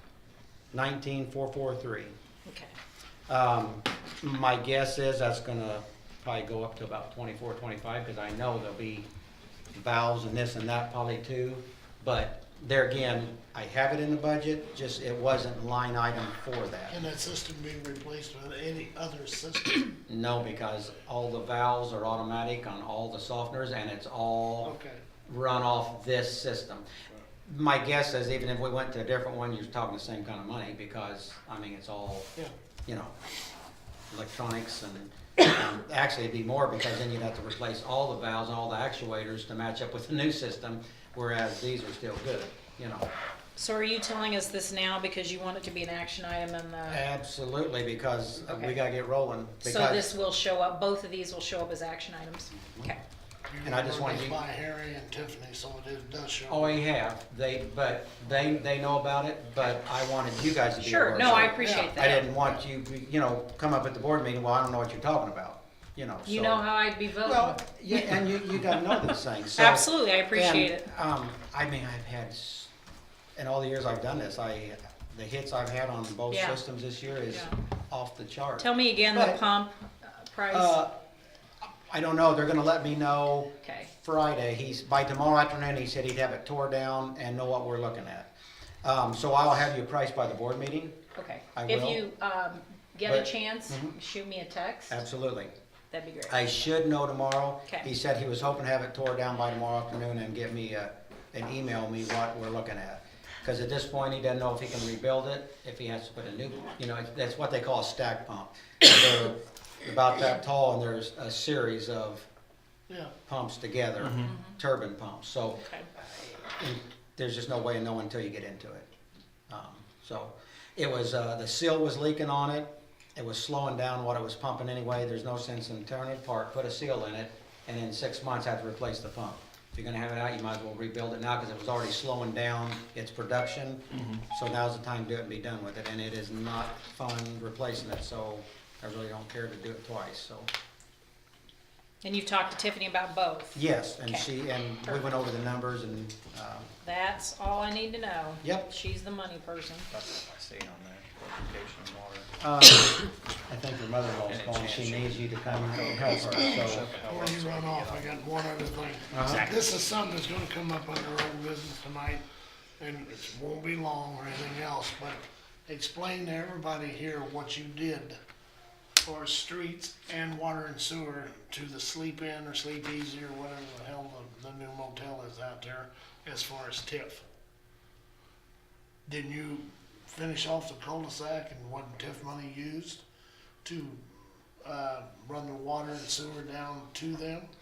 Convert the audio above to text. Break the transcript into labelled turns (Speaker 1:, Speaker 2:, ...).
Speaker 1: nineteen four four three.
Speaker 2: Okay.
Speaker 1: Um, my guess is that's gonna probably go up to about twenty-four, twenty-five, cause I know there'll be valves and this and that probably too. But there again, I have it in the budget, just it wasn't line item for that.
Speaker 3: And that system being replaced with any other system?
Speaker 1: No, because all the valves are automatic on all the softeners and it's all
Speaker 3: Okay.
Speaker 1: run off this system. My guess is even if we went to a different one, you're talking the same kind of money because, I mean, it's all
Speaker 3: Yeah,
Speaker 1: you know, electronics and, um, actually it'd be more because then you'd have to replace all the valves and all the actuators to match up with the new system, whereas these are still good, you know.
Speaker 2: So are you telling us this now because you want it to be an action item and the,
Speaker 1: Absolutely, because we
Speaker 2: Okay.
Speaker 1: gotta get rolling.
Speaker 2: so
Speaker 1: Uh, because-
Speaker 2: this will show up, both of these will show up as action items? Okay.
Speaker 3: You
Speaker 1: And I just
Speaker 3: were
Speaker 1: wanted
Speaker 3: raised
Speaker 1: you-
Speaker 3: By Harry and Tiffany, so it is- does show.
Speaker 1: Oh, we have, they, but they, they know about it, but I wanted you guys to be aware.
Speaker 2: Sure, no, I
Speaker 1: so
Speaker 2: appreciate
Speaker 1: I
Speaker 2: that.
Speaker 1: didn't want you, you know, come up at the board meeting, well, I don't know what you're talking about, you know, so.
Speaker 2: You know how I'd be
Speaker 1: Well,
Speaker 2: voting.
Speaker 1: yeah, and you, you gotta know these things, so.
Speaker 2: Absolutely, I appreciate
Speaker 1: And,
Speaker 2: it.
Speaker 1: Um, I mean, I've had, s- in all the years I've done this, I, the hits I've had on both
Speaker 2: Yeah.
Speaker 1: systems this year is
Speaker 2: Yeah.
Speaker 1: off the chart.
Speaker 2: Tell me again the
Speaker 1: But-
Speaker 2: pump uh, price.
Speaker 1: Uh, I don't know, they're gonna let me know
Speaker 2: Okay.
Speaker 1: Friday, he's, by tomorrow afternoon, he said he'd have it tore down and know what we're looking at. Um, so I'll have you priced by the board meeting,
Speaker 2: Okay.
Speaker 1: I
Speaker 2: If
Speaker 1: will.
Speaker 2: you, um, get a
Speaker 1: But-
Speaker 2: chance, shoot me a text.
Speaker 1: absolutely.
Speaker 2: That'd be great.
Speaker 1: I should know tomorrow.
Speaker 2: Okay.
Speaker 1: He said he was hoping to have it tore down by tomorrow afternoon and give me a, and email me what we're looking at. Cause at this point, he doesn't know if he can rebuild it, if he has to put a new, you know, that's what they call a stack pump. They're about that tall and there's a series of
Speaker 3: Yeah,
Speaker 1: pumps together, turbine pumps, so
Speaker 2: Okay.
Speaker 1: and there's just no way of knowing until you get into it. Um, So, it was, uh, the seal was leaking on it, it was slowing down what it was pumping anyway, there's no sense in tearing it apart, put a seal in it, and in six months have to replace the pump. If you're gonna have it out, you might as well rebuild it now, cause it was already slowing down its production, so now's the time to do it and be done with it, and it is not fun replacing it, so I really don't care to do it twice, so.
Speaker 2: And you've talked to Tiffany about both.
Speaker 1: Yes, and
Speaker 2: Okay.
Speaker 1: she, and we went over the numbers and, um,
Speaker 2: That's all I need to know.
Speaker 1: Yep.
Speaker 2: She's the money person.
Speaker 4: That's what I see on there, education and water.
Speaker 1: Um, I think her mother-in-law's calling, she needs you to come and help her, Oh, so.
Speaker 3: before you run off, I got one other thing.
Speaker 1: Uh-huh.
Speaker 3: This is something that's gonna come up under old business tonight, and it won't be long or anything else, but explain to everybody here what you did for streets and water and sewer to the sleep in or sleep easy or whatever the hell the, the new motel is out there as far as TIF. Didn't you finish off the cul-de-sac and wasn't TIF money used to, uh, run the water and sewer down to them?